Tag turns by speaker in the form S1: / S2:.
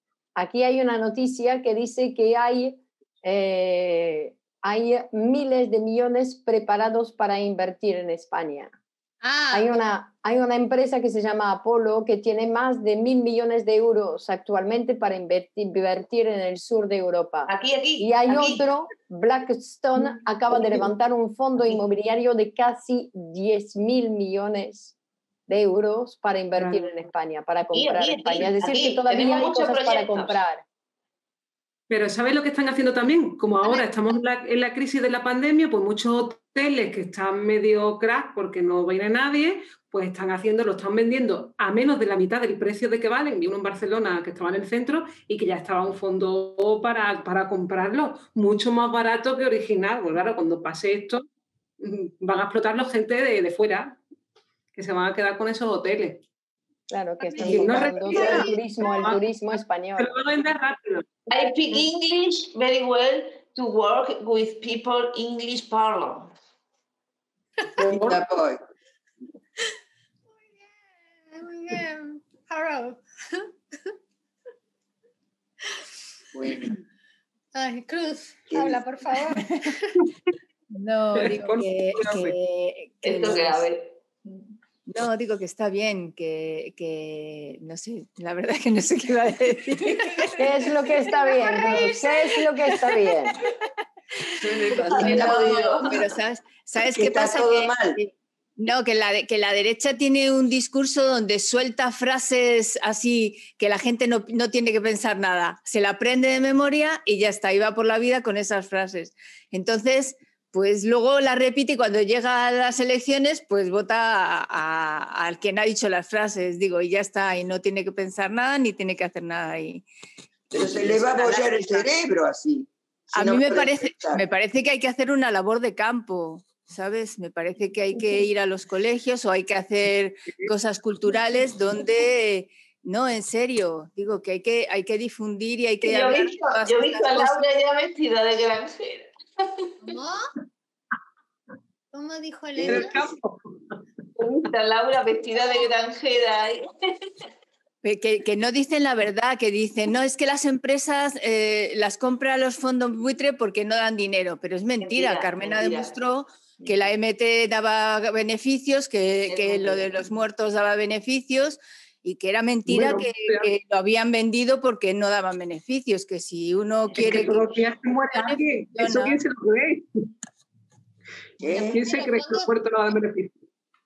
S1: Aquí hay una noticia que dice que hay, eh, hay miles de millones preparados para invertir en España.
S2: Ah,
S1: Hay una, hay una empresa que se llama Apolo que tiene más de mil millones de euros actualmente para inverti- invertir en el sur de Europa.
S3: Aquí, aquí.
S1: Y hay
S3: aquí.
S1: otro, Blackstone acaba de levantar un fondo inmobiliario de casi 10 mil millones de euros para invertir en España, para comprar en España.
S3: aquí,
S1: Es decir,
S3: aquí.
S1: que todavía
S3: Tenemos
S1: hay cosas para
S3: proyectos.
S1: comprar.
S4: Pero ¿sabéis lo que están haciendo también? Como ahora estamos en la, en la crisis de la pandemia, pues muchos hoteles que están medio crack porque no viene nadie, pues están haciendo, lo están vendiendo a menos de la mitad del precio de que valen. Vi uno en Barcelona que estaba en el centro y que ya estaba un fondo para, para comprarlo, mucho más barato que original. Pues claro, cuando pase esto, mm, van a explotarlo gente de, de fuera, que se van a quedar con esos hoteles.
S1: Claro, que están
S4: no
S1: el turismo, el turismo español.
S4: Se lo vender rápido.
S3: I speak English very well to work with people English parlor.
S5: Ya voy.
S2: muy bien. Harold.
S5: Bueno,
S2: Ay, Cruz,
S5: ¿Qué
S2: habla, por favor.
S6: No, digo que, que- que
S3: Esto que, a
S6: los-
S3: ver,
S6: no, digo que está bien, que, que no sé, la verdad que no sé qué iba a decir.
S1: ¿Qué es lo que está bien? ¿Qué es lo que está bien?
S6: No, pero ¿sabes, ¿sabes
S5: Que
S6: qué pasa?
S5: todo
S6: Que-
S5: mal.
S6: no, que la, que la derecha tiene un discurso donde suelta frases así que la gente no, no tiene que pensar nada. Se la aprende de memoria y ya está, y va por la vida con esas frases. Entonces, pues luego la repite y cuando llega a las elecciones, pues vota al quien ha dicho las frases, digo, y ya está, y no tiene que pensar nada ni tiene que hacer nada. Y,
S5: Pero se le va a apoyar el cerebro así. Si
S6: A
S5: no
S6: mí me parece, me parece que hay que hacer una labor de campo, ¿sabes? Me parece que hay que ir a los colegios o hay que hacer cosas culturales donde, no, en serio, digo que hay que, hay que difundir y hay que...
S3: Yo he visto, yo he visto a
S6: cosas.
S3: Laura ya vestida de granjera.
S2: ¿Cómo? ¿Cómo dijo
S4: En
S2: Elena?
S4: el campo.
S3: He visto a Laura vestida de granjera. ¿eh?
S6: Que, que no dicen la verdad, que dicen, no, es que las empresas eh, las compran los fondos buitre porque no dan dinero, pero es mentira.
S3: Mentira,
S6: Carmena
S3: mentira.
S6: demostró que la MT daba beneficios, que, que lo de los muertos daba beneficios y que era mentira
S4: Bueno,
S6: que,
S4: pero-
S6: que lo habían vendido porque no daban beneficios, que si uno
S4: Es que
S6: quiere...
S4: todos los días se muere alguien. ¿Eso
S6: funciona.
S4: quién se lo cree?
S5: ¿Qué?
S4: ¿Quién se
S2: Pero
S4: cree que el puerto no da beneficio?